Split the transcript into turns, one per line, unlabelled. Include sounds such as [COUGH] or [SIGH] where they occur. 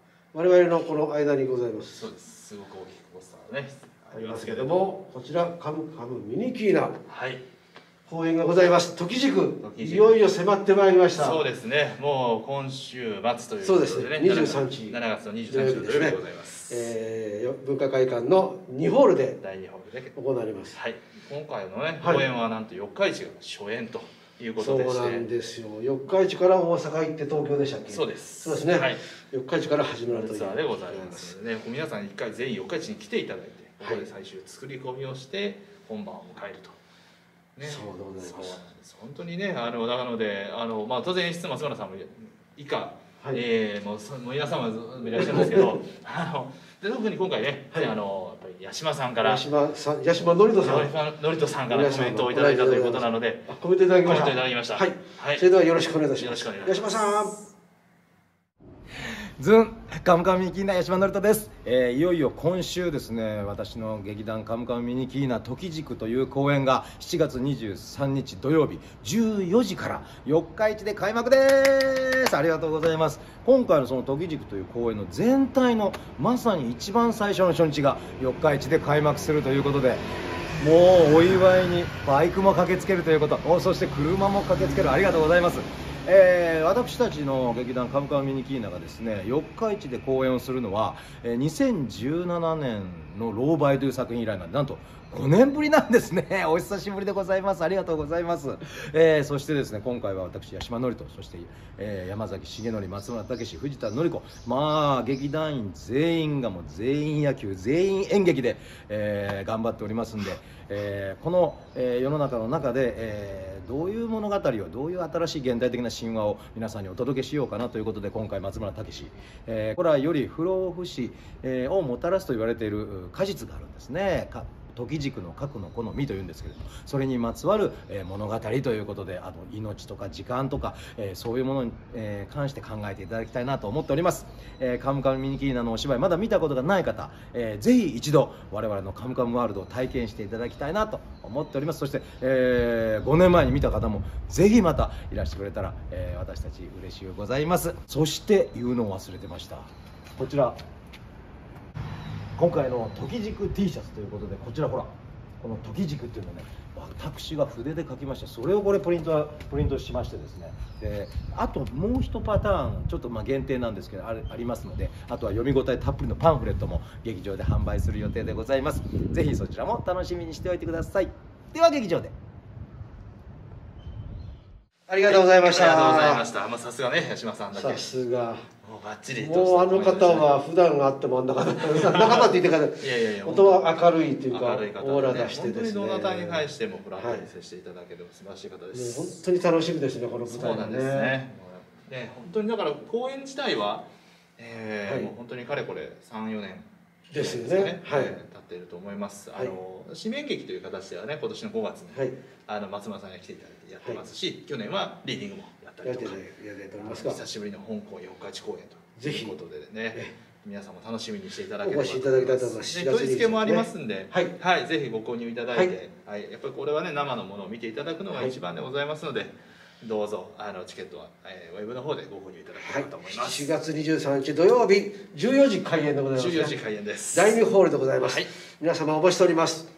我々のこの間にございます。
そうです。すごく大きいポスターがね
ありますけどもこちらカムカムミニキーナ
はい
公演がございます時軸
時軸
いよいよ迫ってまいりました
そうですねもう今週末という
そうですね23日
7月の23日の土曜日でございます
えーよ文化会館の2ホールで
第2ホールで
行われます。
はい。今回のね
はい。
公演はなんと四日市が初演というこ
そう
とでして。
なんですよ。四日市から大阪行って東京でしたっけ？
そうです。
そうですね。
はい。
四日市から始まるという。
ツアーでございます。ね皆さん一回全員四日市に来ていただいてここ
はい
で最終作り込みをして本番を迎えると。ね、
そうでございます。
本当にねあのなのであの、まあ、当然演出松村さんも以下、
はい。
えーもうそもう皆様いらっしゃるんですけど [LAUGHS] あので特に今回ね、
はい。
あのやっぱり八島さんから
八島さん八島のりとさん。
のりとさんからコメントをいただいたということなので
あコメントいただきました。
トいただきました。
はい、
はい。
それではよろしくお願いいたします。
よろしくお願いします。
八島さん
ズンカムカムミニキーナ八島のりとです、えーいよいよ今週ですね私の劇団カムカムミニキーナ時軸という公演が7月23日土曜日14時から四日市で開幕です。ありがとうございます。今回のその時軸という公演の全体のまさに一番最初の初日が四日市で開幕するということでもうお祝いにバイクも駆けつけるということそして車も駆けつける。ありがとうございます。えー私たちの劇団カムカムミニキーナがですね四日市で公演をするのは、えー2017年の「老媒」という作品以来なんでなんと5年ぶりなんですね。[LAUGHS] お久しぶりでございます。ありがとうございます、えーそしてですね今回は私八島智人そして、えー山崎重則松村武史藤田紀子。まあ劇団員全員がもう全員野球全員演劇で、えー頑張っておりますんで、えーこの、えー世の中の中で、えーどういう物語をどういう新しい現代的な神話を皆さんにお届けしようかなということで今回松村武史、えー、これはより不老不死、えーをもたらすと言われている果実があるんですね。時軸の核の好みというんですけれどもそれにまつわる、え物語ということであの命とか時間とか、えそういうものに、え関して考えていただきたいなと思っております、えーカムカムミニキーナのお芝居まだ見たことがない方、えーぜひ一度我々のカムカムワールドを体験していただきたいなと思っております。そして、え5年前に見た方もぜひまたいらしてくれたら、え私たち嬉しいございます。そして言うのを忘れてました。こちら。今回の時軸 T シャツということでこちらほらこの時軸っていうのね私が筆で書きました。それをこれプリントプリントしましてですね。であともう一パターンちょっとまあ限定なんですけどあれありますのであとは読み応えたっぷりのパンフレットも劇場で販売する予定でございます。是非そちらも楽しみにしておいてください。では劇場で。
ありがとうございました、
ありがとうございました。まあさすがね八島さんだけ。
さすが。
もうバッチリと
もうあの方は普段あってもあんな方あんな方って言ってから
いやいやいや
本当は明るいというか
ね。
オーラ出してですね。
本当にどなたに対してもフラットに接していただける素晴らしい方です、
本当に楽しみですねこの舞台が
そうなんですね。ね本当にだから公演自体は、えー
はい。
もう本当にかれこれ34年
ですよね。
か
はい。
えー経っていると思います、
はい。
あの紙面劇という形ではね今年の5月に、
はい。
あの松村さんが来ていただいてやってますし、去年はリーディングもやったりとか
ただいておりますが。
久しぶりの香港四日市公演
ぜひ。
ということでね
え
皆さんも楽しみにしていただければ
お越しいただきたいと思います。
ね
4月
取り付けもありますんで、
はい。
ぜひご購入いただいて、はい。やっぱりこれはね生のものを見ていただくのが一番でございますので、どうぞあのチケットは、えーウェブの方でご購入いただけ
はい。
ればと思います、
7月23日土曜日14時開演でございます、ね、
14時開演です。
第2ホールでございます、
はい。
皆様お待ちしております。